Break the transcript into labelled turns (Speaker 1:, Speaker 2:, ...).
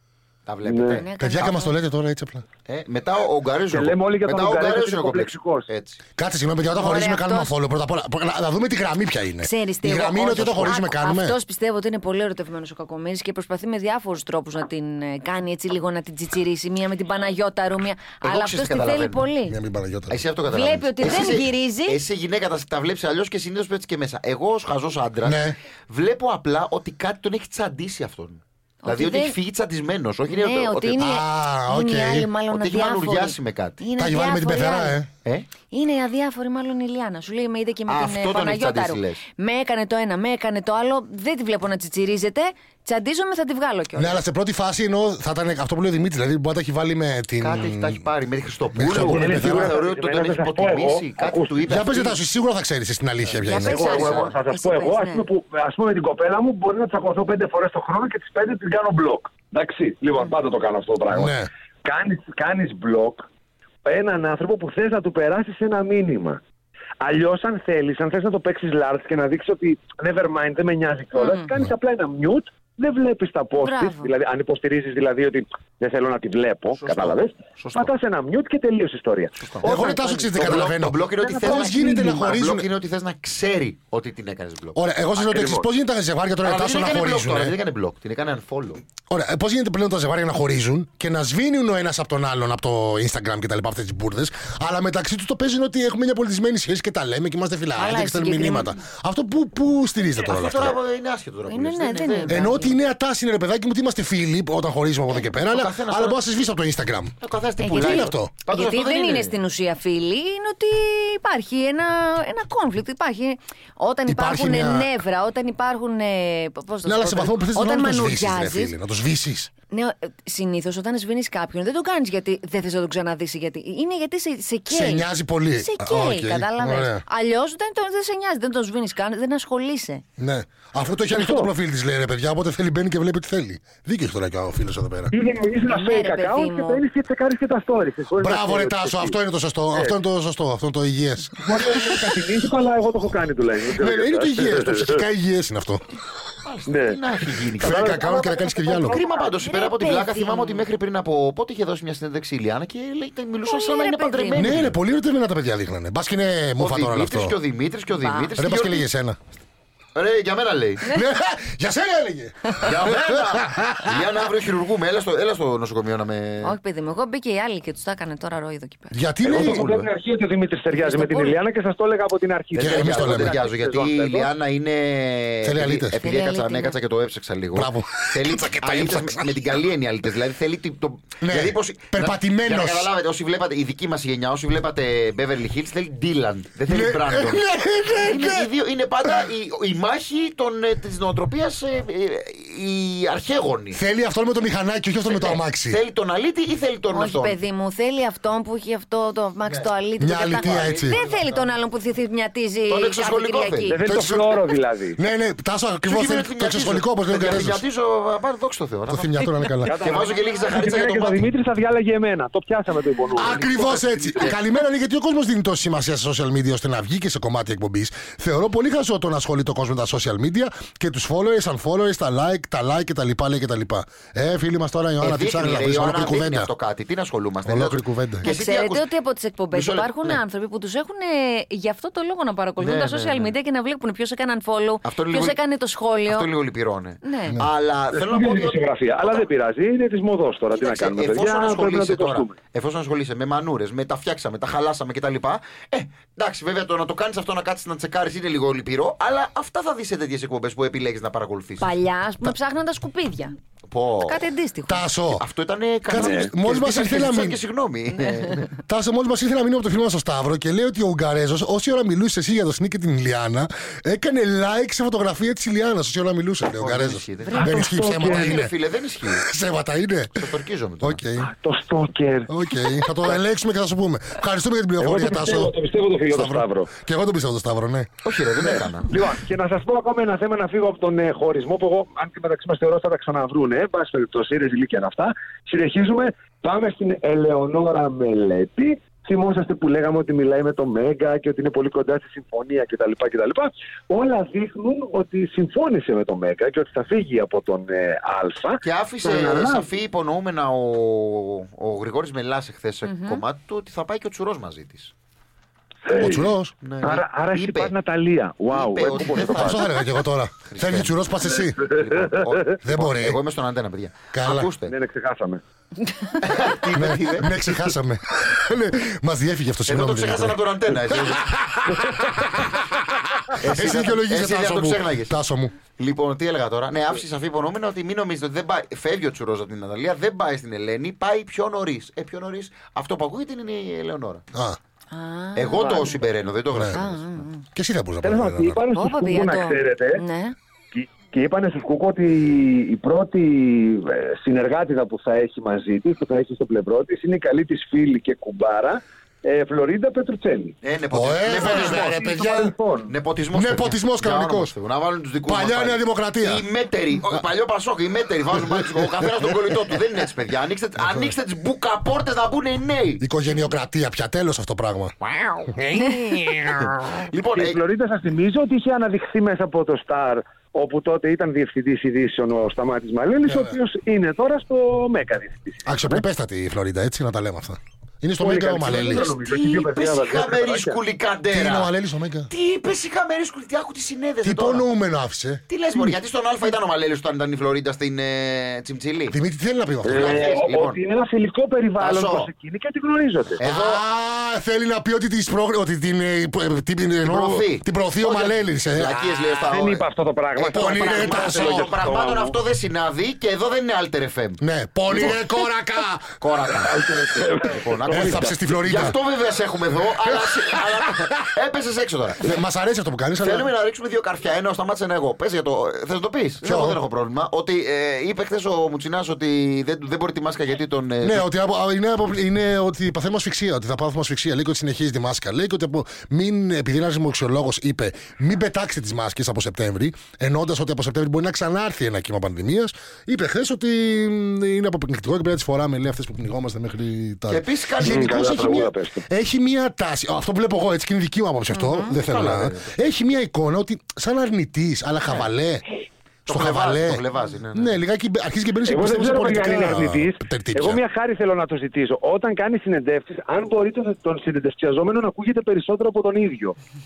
Speaker 1: Τα
Speaker 2: Ναι,
Speaker 1: βλέπετε.
Speaker 3: Παιδιά, και μα το λέτε τώρα έτσι απλά.
Speaker 1: Ε, μετά ο Ουγγαρέζο.
Speaker 4: Και λέμε όλοι για τον
Speaker 1: μετά
Speaker 4: Ουγγαρέζο
Speaker 1: Ουγγαρέζος
Speaker 4: ότι
Speaker 1: είναι
Speaker 4: είναι
Speaker 1: κομπλεξικός. Έτσι.
Speaker 3: Κάτσε συγγνώμη, παιδιά, όταν
Speaker 2: Ωραία,
Speaker 3: χωρίζουμε κάνουμε
Speaker 2: αυτός-
Speaker 3: follow πρώτα απ' όλα. Πρώτα- Να δούμε τη γραμμή ποια είναι.
Speaker 2: Ξέρεις τι,
Speaker 3: Η
Speaker 2: εγώ-
Speaker 3: γραμμή είναι
Speaker 2: όχι,
Speaker 3: ότι όταν
Speaker 2: όχι,
Speaker 3: χωρίζουμε
Speaker 2: άκου,
Speaker 3: κάνουμε.
Speaker 2: Αυτός πιστεύω ότι είναι πολύ ερωτευμένος ο Κακομοίρης και προσπαθεί με διάφορους τρόπους να την ε, κάνει έτσι λίγο να την τσιτσιρίσει. Μία με την Παναγιώτα Ρούμια.
Speaker 1: ξέρεις
Speaker 2: Αλλά αυτός
Speaker 1: τι
Speaker 2: τη θέλει
Speaker 1: καταλαβαίνω.
Speaker 3: Μια
Speaker 2: πολύ.
Speaker 3: μην Παναγιώτα.
Speaker 1: Εσύ αυτό καταλαβαίνεις.
Speaker 2: Βλέπει ότι
Speaker 1: Εσύ
Speaker 2: δεν
Speaker 1: είσαι-
Speaker 2: γυρίζει.
Speaker 1: Εσύ είσαι γυναίκα τα, τα βλέπει αλλιώ και συνήθω πέφτει και μέσα. Εγώ ω χαζό άντρα
Speaker 3: Ναι.
Speaker 1: βλέπω απλά ότι κάτι τον έχει τσαντήσει αυτόν. δηλαδή ότι
Speaker 2: δεν-
Speaker 1: έχει φύγει τσαντισμένο. Όχι
Speaker 2: Ναι,
Speaker 1: ρε,
Speaker 2: ότι είναι,
Speaker 3: Α,
Speaker 2: είναι
Speaker 3: οκ.
Speaker 2: οι άλλοι μάλλον
Speaker 1: Ότι έχει
Speaker 2: αδιάφοροι.
Speaker 1: μαλουριάσει με κάτι.
Speaker 2: Είναι
Speaker 3: Τα έχει βάλει με την
Speaker 2: αδιάφοροι
Speaker 3: πεθερά,
Speaker 2: άλλοι.
Speaker 3: ε.
Speaker 1: Ε,
Speaker 2: Είναι αδιάφορη μάλλον η Λιάνα. Σου λέει με είδε και με
Speaker 1: Α,
Speaker 2: την
Speaker 1: αυτό
Speaker 2: ε,
Speaker 1: τον έχει
Speaker 2: Παναγιώτα
Speaker 1: τσαντήσει,
Speaker 2: Ρου.
Speaker 1: λες.
Speaker 2: Με έκανε το ένα, με έκανε το άλλο. Δεν τη βλέπω να τσιτσιρίζεται. Τσαντίζομαι, θα τη βγάλω
Speaker 3: Ναι,
Speaker 2: κιόλα.
Speaker 3: αλλά σε πρώτη φάση εννοώ θα ήταν αυτό που λέει ο Δημήτρη. Δηλαδή μπορεί να τα έχει βάλει με την.
Speaker 1: Κάτι έχει- τα έχει πάρει. Με τη
Speaker 3: Με τη Χριστοπούλου,
Speaker 1: Χριστοπούλου.
Speaker 3: ναι,
Speaker 1: Είναι σίγουρα
Speaker 3: βέβαια.
Speaker 1: θεωρεί ότι τον
Speaker 4: Εμένα
Speaker 1: έχει
Speaker 4: θα σας πω εγώ,
Speaker 1: υποτιμήσει. Κάτι
Speaker 4: ακούστε.
Speaker 1: του είπε.
Speaker 3: Για πε,
Speaker 1: αυτή.
Speaker 3: Τάσο, σίγουρα θα ξέρει την αλήθεια ποια
Speaker 2: Για
Speaker 3: είναι.
Speaker 2: πες,
Speaker 4: Εγώ, εγώ,
Speaker 2: Άσο.
Speaker 4: εγώ, θα
Speaker 2: Εσύ
Speaker 4: σα πω,
Speaker 2: πες,
Speaker 4: εγώ,
Speaker 2: ναι.
Speaker 4: α πούμε, που, ας πούμε, την κοπέλα μου μπορεί να τσακωθώ πέντε φορέ το χρόνο και τι πέντε την κάνω μπλοκ. Εντάξει, λοιπόν, πάντα το κάνω αυτό το πράγμα.
Speaker 3: Ναι.
Speaker 4: Κάνεις, κάνεις μπλοκ έναν άνθρωπο που θες να του περάσεις ένα μήνυμα. Αλλιώ, αν θέλει, αν θε να το παίξει large και να δείξει ότι never mind, δεν με νοιάζει κιόλα, mm. κάνει απλά ένα mute, δεν βλέπει τα post
Speaker 2: Μπράβο.
Speaker 4: Δηλαδή, αν υποστηρίζει δηλαδή ότι δεν θέλω να τη βλέπω,
Speaker 1: Σωστό.
Speaker 4: κατάλαβε.
Speaker 1: Σωστό.
Speaker 4: Πατά ένα mute και τελείωσε η ιστορία. Όταν
Speaker 3: Εγώ ρωτάω εξή, δεν
Speaker 1: Το
Speaker 3: καταλαβαίνω.
Speaker 1: μπλοκ- Το μπλοκ είναι ότι θες
Speaker 3: Πώ
Speaker 1: να-
Speaker 3: γίνεται να
Speaker 1: Μα
Speaker 3: χωρίζουν.
Speaker 1: Μπλοκ είναι ότι θε να ξέρει ότι την έκανε μπλοκ.
Speaker 3: Ωραία, εγώ σα ρωτάω εξή. Πώ γίνεται τα ζευγάρια τώρα
Speaker 1: Αλλά
Speaker 3: τάσο
Speaker 1: δεν
Speaker 3: να
Speaker 1: έκανε μπλοκ
Speaker 3: χωρίζουν. ε?
Speaker 1: τώρα, δεν έκανε μπλοκ. Την έκανε unfollow.
Speaker 3: Ωραία, πώ γίνεται πλέον τα ζευγάρια να χωρίζουν και να σβήνουν ο ένα από τον άλλον από το Instagram και τα λοιπά αυτέ τι μπουρδε, αλλά μεταξύ του το παίζουν ότι έχουμε μια πολιτισμένη σχέση και τα λέμε και είμαστε
Speaker 2: Αλλά
Speaker 3: φιλαράκια και στέλνουμε
Speaker 2: συγκεκριμένα-
Speaker 3: μηνύματα. Αυτό που, που στηρίζεται τώρα όλο
Speaker 1: Αυτό
Speaker 3: αυτό.
Speaker 1: τώρα είναι άσχετο τώρα. που
Speaker 2: Είναι,
Speaker 1: λες.
Speaker 2: ναι, δεν είναι.
Speaker 3: Ενώ ότι η νέα τάση είναι ρε παιδάκι μου ότι είμαστε φίλοι όταν χωρίζουμε από εδώ και πέρα, αλλά,
Speaker 1: καθένας
Speaker 3: αλλά
Speaker 1: τώρα-
Speaker 3: μπορεί να σε σβήσει από το Instagram.
Speaker 1: Ο καθένας την
Speaker 2: Ε,
Speaker 1: πουλάει.
Speaker 2: γιατί-
Speaker 3: είναι αυτό?
Speaker 1: Πάντως
Speaker 2: Γιατί
Speaker 1: αυτό
Speaker 2: δεν είναι. στην ουσία φίλοι, είναι ότι υπάρχει ένα, ένα conflict. Υπάρχει, όταν
Speaker 3: Υπάρχει
Speaker 2: υπάρχουν
Speaker 3: μια-
Speaker 2: νεύρα, όταν υπάρχουν. ε, πώς να σου
Speaker 3: Ναι, αλλά
Speaker 2: πω
Speaker 3: σε
Speaker 2: τώρα,
Speaker 3: βαθμό που θε να
Speaker 2: Όταν
Speaker 3: το σβήσει, ρε
Speaker 2: μανουριάζεις,
Speaker 3: φίλε, να το σβήσει.
Speaker 2: Ναι, συνήθω όταν σβήνει κάποιον δεν το κάνει γιατί δεν θε να τον ξαναδεί. Γιατί... Είναι γιατί σε, σε καίει.
Speaker 3: Σε νοιάζει πολύ.
Speaker 2: Σε
Speaker 3: Α,
Speaker 2: καίει,
Speaker 3: οκ. Ωραία.
Speaker 2: κατάλαβε. Αλλιώ δεν, το- δεν σε νοιάζει, δεν τον σβήνει καν, δεν ασχολείσαι.
Speaker 3: Ναι. Αφού το έχει ανοιχτό το προφίλ τη, λέει ρε παιδιά, οπότε θέλει μπαίνει και βλέπει τι θέλει. Δίκαιο τώρα και ο φίλο εδώ πέρα.
Speaker 4: δημιουργήσει ένα
Speaker 2: Ναι,
Speaker 4: fake
Speaker 2: ρε, παιδί
Speaker 4: account και
Speaker 2: μου.
Speaker 4: παίρνει και τσεκάρει και τα stories. της, χωρίς να
Speaker 3: Μπράβο,
Speaker 4: ξέρει
Speaker 3: ρε
Speaker 4: ότι
Speaker 3: Τάσο,
Speaker 4: εσύ.
Speaker 3: αυτό είναι το σωστό. Αυτό είναι το σωστό. Αυτό είναι το υγιέ.
Speaker 4: Μπορεί να είναι καθηνίστικο, αλλά εγώ το έχω κάνει τουλάχιστον.
Speaker 3: Ναι, ναι, είναι το υγιέ. Το ψυχικά υγιέ είναι αυτό.
Speaker 4: Ναι.
Speaker 1: Τι να έχει γίνει.
Speaker 3: Fake
Speaker 1: κατάλαβες.
Speaker 3: account και να κάνεις και διάλογο.
Speaker 1: Κρίμα πάντω.
Speaker 2: Ρε,
Speaker 1: Πέρα από την πλάκα,
Speaker 2: παιδί
Speaker 1: θυμάμαι
Speaker 2: μου.
Speaker 1: ότι μέχρι πριν από πότε είχε δώσει μια συνέντευξη η Λιάννα και λέει, μιλούσαν
Speaker 2: Πολύ,
Speaker 1: σαν να
Speaker 2: ρε,
Speaker 1: είναι
Speaker 2: παιδί μου.
Speaker 1: παντρεμένοι.
Speaker 3: Ναι, ναι, πολύ ερωτευμένα τα παιδιά δείχνανε. Μπα και είναι
Speaker 1: Ο
Speaker 3: μουφα τώρα όλο
Speaker 1: Δημήτρη
Speaker 3: αυτό.
Speaker 1: και ο Δημήτρη και ο Δημήτρη.
Speaker 3: Ρε, πα και λέγε εσένα.
Speaker 1: Ρε, για μένα λέει.
Speaker 3: Ναι, Για σένα έλεγε.
Speaker 1: Για μένα! Για να αύριο χειρουργούμε. Έλα στο, έλα στο νοσοκομείο να με.
Speaker 2: Όχι, παιδί μου, εγώ μπήκε η άλλη και του τα έκανε τώρα ρόιδο εκεί πέρα.
Speaker 3: Γιατί
Speaker 4: Εγώ το
Speaker 3: λέει.
Speaker 4: έχω πει από την αρχή ότι ο Δημήτρη ταιριάζει με την
Speaker 2: Χριστοπούλου.
Speaker 4: Ηλιάνα και σα το έλεγα από την αρχή.
Speaker 3: Και
Speaker 1: Δεν
Speaker 3: Ε, εμείς
Speaker 1: Ε, εμείς
Speaker 3: το
Speaker 1: το
Speaker 3: λέμε.
Speaker 1: ταιριάζω γιατί η Λιάννα είναι. επειδή-
Speaker 3: αλήτες.
Speaker 1: Επειδή
Speaker 2: Θέλει
Speaker 1: έκατσα,
Speaker 2: αλήτη,
Speaker 1: ναι, έκατσα και το έψαξα λίγο.
Speaker 3: Μπράβο.
Speaker 1: Θέλει
Speaker 3: Έκατσα και τα
Speaker 1: αλήτες
Speaker 3: έψαξα.
Speaker 1: με την καλή έννοια αλήτε. Δηλαδή θέλει. τι- Το...
Speaker 3: Ναι,
Speaker 1: Δηλαδή, πως-
Speaker 3: περπατημένος.
Speaker 1: Για να καταλάβετε, όσοι βλέπατε, η δική μα γενιά, όσοι βλέπατε Beverly Hills, θέλει Dylan. Δεν θέλει
Speaker 3: Ναι, ναι,
Speaker 1: Brandon.
Speaker 3: ναι,
Speaker 1: Είναι,
Speaker 3: ναι.
Speaker 1: οι δύο- είναι πάντα η, η μάχη ε, τη νοοτροπία η αρχαίγονη.
Speaker 3: Θέλει αυτό με το μηχανάκι, όχι αυτό με το αμάξι.
Speaker 1: Ε, Θέλει τον αλήτη ή θέλει τον
Speaker 2: Όχι,
Speaker 1: αυτόν. Ναι.
Speaker 2: παιδί μου, θέλει αυτόν που έχει αυτό το αμάξι το αλήτη.
Speaker 3: Μια
Speaker 2: και αυτά.
Speaker 3: αλητεία, έτσι.
Speaker 2: Δεν θέλει τον άλλον που θυθυμιατίζει
Speaker 1: Τον
Speaker 2: κάθε
Speaker 1: εξωσχολικό
Speaker 2: Κυριακή.
Speaker 4: Ε, Δεν θέλει
Speaker 3: Το
Speaker 4: το
Speaker 3: εξω-
Speaker 4: φλόρο δηλαδή.
Speaker 3: Ναι, ναι, Τάσο, ακριβώ το εξωσχολικό όπω λέει ο Καρέζο.
Speaker 1: Γιατίζω, πάρε δόξα τω Θεώ. να
Speaker 3: Το
Speaker 1: φάμε.
Speaker 3: θυμιατό να είναι καλά.
Speaker 1: Και βάζω και λίγη ζαχαρίτσα για το
Speaker 4: Εμένα και το
Speaker 1: μάτι.
Speaker 4: Δημήτρη θα διάλεγε εμένα. Το πιάσαμε το υπονοούμενο.
Speaker 3: Ακριβώ
Speaker 1: Λοιπόν.
Speaker 3: έτσι. Καλημέρα, λέει, γιατί ο κόσμο δίνει τόση σημασία στα social media ώστε να βγει και σε κομμάτι εκπομπή. Θεωρώ πολύ χαζό το να ασχολείται ο κόσμο με τα social media και του followers, unfollowers, τα like, τα like κτλ. Λέει και τα λοιπά. Ε, φίλοι μα τώρα, η
Speaker 1: Ε,
Speaker 3: Ιωάννα, τι
Speaker 1: δείχνει,
Speaker 3: ψάχνει να
Speaker 1: ρε,
Speaker 3: βρει
Speaker 1: η Ιωάννα
Speaker 3: ολόκληρη
Speaker 1: δείχνει
Speaker 3: κουβέντα.
Speaker 1: Αυτό κάτι. Τι να ασχολούμαστε.
Speaker 3: Ολόκληρη
Speaker 1: δηλαδή.
Speaker 3: κουβέντα.
Speaker 1: Και
Speaker 2: Να
Speaker 1: εσύ τι
Speaker 2: Ε, ξέρετε
Speaker 1: ακούς?
Speaker 2: ότι από τι εκπομπέ
Speaker 1: Μισό λεπτό,
Speaker 2: υπάρχουν
Speaker 1: ναι.
Speaker 2: άνθρωποι που του έχουν ε, γι' αυτό το λόγο να παρακολουθούν
Speaker 1: Ναι,
Speaker 2: τα
Speaker 1: ναι,
Speaker 2: social media και να βλέπουν ποιο έκανε unfollow,
Speaker 1: Αυτό είναι
Speaker 2: ποιο
Speaker 1: λίγο-
Speaker 2: έκανε το σχόλιο.
Speaker 1: Αυτό λίγο λυπηρώνε.
Speaker 2: Ναι. Ναι.
Speaker 1: Αλλά θέλω να πω
Speaker 4: Είναι
Speaker 1: ότι.
Speaker 4: δημοσιογραφία. Αλλά δεν πειράζει, είναι τη μοδό τώρα. Τι να
Speaker 1: Κοίταξε,
Speaker 4: κάνουμε,
Speaker 1: εφόσον
Speaker 4: παιδιά. Πρέπει να το
Speaker 1: ασχολείσαι τώρα,
Speaker 4: κοστούμε.
Speaker 1: εφόσον ασχολείσαι με μανούρε, με τα φτιάξαμε, τα χαλάσαμε κτλ. Ε, εντάξει, βέβαια το να το κάνει αυτό να κάτσει να τσεκάρει είναι λίγο λυπηρό, αλλά αυτά θα δει σε τέτοιε εκπομπέ που επιλέγει να παρακολουθήσει.
Speaker 2: Παλιά, α πούμε, ψάχναν τα σκουπίδια. Κάτι αντίστοιχο.
Speaker 3: Τάσο,
Speaker 1: Αυτό ήταν κανένα.
Speaker 3: μόλις μας ήρθε ένα μήνυμα.
Speaker 1: Και συγγνώμη. Ναι.
Speaker 3: Τάσο, μόλι μα ήρθε ένα μήνυμα από το φίλο μα ο Σταύρο και λέει ότι ο Ουγγαρέζο, όση ώρα μιλούσε εσύ για το Σνίκ και την Ιλιάνα, έκανε like σε φωτογραφία τη Ιλιάνα. Όση ώρα μιλούσε, λέει ο
Speaker 1: Όχι,
Speaker 3: Ουγγαρέζο.
Speaker 1: δεν ισχύει, δεν
Speaker 3: Δεν ισχύει ψέματα
Speaker 1: Ε,
Speaker 3: είναι.
Speaker 1: Φίλε, δεν ισχύει.
Speaker 3: Ψέματα είναι.
Speaker 1: Το τορκίζομαι τώρα.
Speaker 3: Ναι. Οκ.
Speaker 4: Το στόκερ.
Speaker 3: Οκ, θα το ελέγξουμε και θα σου πούμε. Ευχαριστούμε για την
Speaker 4: Εγώ το
Speaker 3: πληροφορία,
Speaker 4: πιστεύω,
Speaker 3: Τάσο.
Speaker 4: το πιστεύω το φίλο του
Speaker 3: Σταύρο.
Speaker 4: Σταύρο.
Speaker 3: Και εγώ τον πιστεύω τον Σταύρο, ναι.
Speaker 1: Όχι, ρε, δεν έκανα.
Speaker 4: Λοιπόν, και να σα πω ακόμα ένα θέμα να φύγω από τον ε, χωρισμό που εγώ, αν και μεταξύ μα θεωρώ, θα τα ξαναβρούνε. Εν πάση περιπτώσει, ρε ζηλίκια είναι αυτά. Συνεχίζουμε. Πάμε στην Ελεονόρα Μελέτη. Θυμόσαστε που λέγαμε ότι μιλάει με το Μέγκα και ότι είναι πολύ κοντά στη συμφωνία κτλ. κτλ. Όλα δείχνουν ότι συμφώνησε με το Μέγκα και ότι θα φύγει από τον ε, Α.
Speaker 1: Και
Speaker 4: Τον
Speaker 1: άφησε
Speaker 4: αναλάβει.
Speaker 1: σαφή υπονοούμενα ο, ο Γρηγόρη Μελά εχθέ κομμάτι του ότι θα πάει και ο Τσουρό μαζί τη.
Speaker 3: Ο τσουρό.
Speaker 1: Ναι.
Speaker 4: Ε, Άρα, άρα έχει πάρει Ναταλία. Wow, ε,
Speaker 1: είπε ότι δεν θα- Λοιπόν,
Speaker 3: Αυτό θα έλεγα και εγώ τώρα. Φεύγει ο τσουρό, πα εσύ. Δεν μπορεί.
Speaker 1: Εγώ είμαι στον αντένα, παιδιά.
Speaker 3: Καλά.
Speaker 1: Ακούστε.
Speaker 4: Ναι, ναι, ξεχάσαμε.
Speaker 1: τι είπε, τι είπε.
Speaker 3: Ναι, ξεχάσαμε. Μα διέφυγε αυτό,
Speaker 1: Εγώ
Speaker 3: συγγνώμη.
Speaker 1: Ε. το ξέχασα
Speaker 3: δηλαδή.
Speaker 1: να τον αντένα. εσύ.
Speaker 3: Ε, Εσύ
Speaker 1: δεν-
Speaker 3: δικαιολογείσαι,
Speaker 1: εσύ δεν
Speaker 3: Τάσο
Speaker 1: το
Speaker 3: μου.
Speaker 1: ξέχναγες.
Speaker 3: Τάσο μου.
Speaker 1: Λοιπόν, τι έλεγα τώρα. Ναι, άφησε σαφή υπονοούμενα ότι μην νομίζετε ότι δεν πάει. Φεύγει ο Τσουρό από την Αταλία, δεν πάει στην Ελένη, πάει πιο νωρί. Ε, πιο νωρί. Αυτό που ακούγεται είναι η Ελεονόρα.
Speaker 3: Α,
Speaker 2: Α,
Speaker 1: Εγώ το συμπεραίνω, δεν το γράφω.
Speaker 3: και εσύ θα μπορούσε να
Speaker 4: Τέλο πάντων,
Speaker 3: πάρει.
Speaker 4: είπαν στους
Speaker 2: όπα,
Speaker 4: κουκού, να
Speaker 2: πιατό.
Speaker 4: ξέρετε,
Speaker 2: Ναι.
Speaker 4: Και- Και είπανε στους Κουκού ότι η πρώτη ε, συνεργάτηδα που θα έχει μαζί της, που θα έχει στο πλευρό της, είναι η καλή της φίλη και κουμπάρα, ε, Φλωρίντα Πετρουτσέλη.
Speaker 1: Ε, νεποτισμό.
Speaker 3: Ωε, βέβαια, ρε
Speaker 1: Ε,
Speaker 3: παιδιά.
Speaker 4: Λοιπόν,
Speaker 1: Νεποτισμό.
Speaker 3: Νεποτισμός κανονικός.
Speaker 1: Να βάλουν του δικού
Speaker 3: Παλιά Νέα Δημοκρατία.
Speaker 1: Οι μέτεροι. Ο- Παλιό Πασόκ, οι μέτεροι. Βάζουν πάλι τους- ο καθένα τον κολλητό του. Δεν είναι έτσι, παιδιά. Ανοίξτε, ανοίξτε τι μπουκαπόρτε να μπουν οι νέοι.
Speaker 3: Οικογενειοκρατία πια, τέλο αυτό το πράγμα.
Speaker 1: Λοιπόν,
Speaker 4: η
Speaker 1: ε,
Speaker 4: Φλωρίντα σα θυμίζω ότι είχε αναδειχθεί μέσα από το Σταρ όπου τότε ήταν διευθυντή ειδήσεων ο Σταμάτη Μαλέλη,
Speaker 1: Ναι.
Speaker 4: ο οποίο είναι τώρα στο ΜΕΚΑ διευθυντή.
Speaker 3: Αξιοπρεπέστατη η Φλωρίντα, έτσι να τα λέμε αυτά. Είναι στο
Speaker 4: Πολύ
Speaker 3: Μέγκα ο
Speaker 4: καλή
Speaker 3: Μαλέλη.
Speaker 4: συνέντευξη. νομίζω,
Speaker 1: τι
Speaker 4: έχει δύο
Speaker 1: είπε
Speaker 4: παιδιά,
Speaker 1: η
Speaker 4: βαριά
Speaker 1: χαμερή
Speaker 4: παιδάκια.
Speaker 3: Τι είναι ο
Speaker 1: σκουλικαντέρα.
Speaker 3: Μαλέλη ο Μέγκα.
Speaker 1: Τι είπε η χαμερή σκουλικαντέρα. Άκου τη συνέδεσαι
Speaker 3: Τι
Speaker 1: τώρα.
Speaker 3: υπονοούμενο άφησε.
Speaker 1: Τι λε, Μωρή, γιατί στον Α ήταν ο Μαλέλη όταν ήταν η Φλωρίντα στην ε, Τσιμτσιλή.
Speaker 3: Δημήτρη, τι θέλει να πει με αυτό.
Speaker 1: Ε, λοιπόν.
Speaker 4: Ότι είναι ένα φιλικό περιβάλλον
Speaker 1: Πασό.
Speaker 4: προ εκείνη και τη γνωρίζονται.
Speaker 1: Εδώ
Speaker 3: Α, θέλει να πει ότι, τις προ... ότι την, ε, υπο- ε, την, την, εννοώ-
Speaker 1: προωθεί.
Speaker 3: την προωθεί ο
Speaker 1: Όχι,
Speaker 3: Μαλέλη. Ε.
Speaker 1: Λακίες λέω στα
Speaker 4: Δεν
Speaker 1: όρια.
Speaker 4: είπα αυτό το πράγμα.
Speaker 3: Ε, πολύ
Speaker 4: Τώρα
Speaker 3: ρε,
Speaker 4: πάμε
Speaker 3: Τάσο.
Speaker 4: να λέω για
Speaker 1: Των
Speaker 4: το
Speaker 1: πραγμάτων
Speaker 4: μου.
Speaker 1: αυτό δεν συνάδει και εδώ δεν είναι Alter FM.
Speaker 3: Ναι, πολύ ρε κόρακα.
Speaker 1: Κόρακα. Λοιπόν,
Speaker 3: Ε,
Speaker 1: ακούστε.
Speaker 3: Έθαψες τη
Speaker 1: Γι'
Speaker 3: Φλωρίντα.
Speaker 1: αυτό βέβαια σε έχουμε εδώ, αλλά, αλλά έπεσε έξω τώρα.
Speaker 3: Μα αρέσει αυτό που κάνει.
Speaker 1: Θέλουμε να ρίξουμε δύο καρφιά. Ένα σταμάτησε ένα εγώ. Πε για το. Θε να το πει. Εγώ δεν έχω πρόβλημα. Ότι ε, είπε χθε ο Μουτσινά ότι δεν, δεν μπορεί τη μάσκα γιατί τον. ε,
Speaker 3: Ναι, ότι από- είναι, από- είναι ότι παθαίνουμε ασφυξία, ότι θα πάθουμε ασφυξία. Λέει και ότι συνεχίζει τη μάσκα. Λέει και ότι από, μην, επειδή ένα δημοξιολόγο είπε, μην πετάξτε τι μάσκε από Σεπτέμβρη, ενώντα ότι από Σεπτέμβρη μπορεί να ξανάρθει ένα κύμα πανδημία, είπε χθε ότι μ, είναι αποπνικτικό και πρέπει να τι φοράμε, λέει αυτέ που πνιγόμαστε μέχρι τα.
Speaker 1: Και επίσης κάνει-
Speaker 3: Γενικώς
Speaker 4: Καλά
Speaker 3: έχει,
Speaker 4: τραγούδα
Speaker 3: μία,
Speaker 4: πες του.
Speaker 3: έχει μία τάση. Αυτό που βλέπω εγώ, έτσι και είναι δική μου άποψη αυτό, δεν θέλω να. Έχει μία εικόνα ότι σαν αρνητή, αλλά χαβαλέ. Στο
Speaker 1: χλεβάζει,
Speaker 3: χαβαλέ.
Speaker 1: Ναι. το χλεβάζει, ναι, ναι.
Speaker 3: λιγάκι μπε- αρχίζει και μπαίνει σε
Speaker 4: Εγώ δεν
Speaker 3: πιστεύω σε
Speaker 4: ξέρω παιδιά, αν είναι
Speaker 3: πολιτικά
Speaker 4: αρνητή.
Speaker 3: τερτύπια.
Speaker 4: Εγώ μια χάρη θέλω να του ζητήσω. Όταν κάνει συνεντεύξει, αν μπορείτε τον- τον συνεντευξιαζόμενο να ακούγεται περισσότερο από τον ίδιο.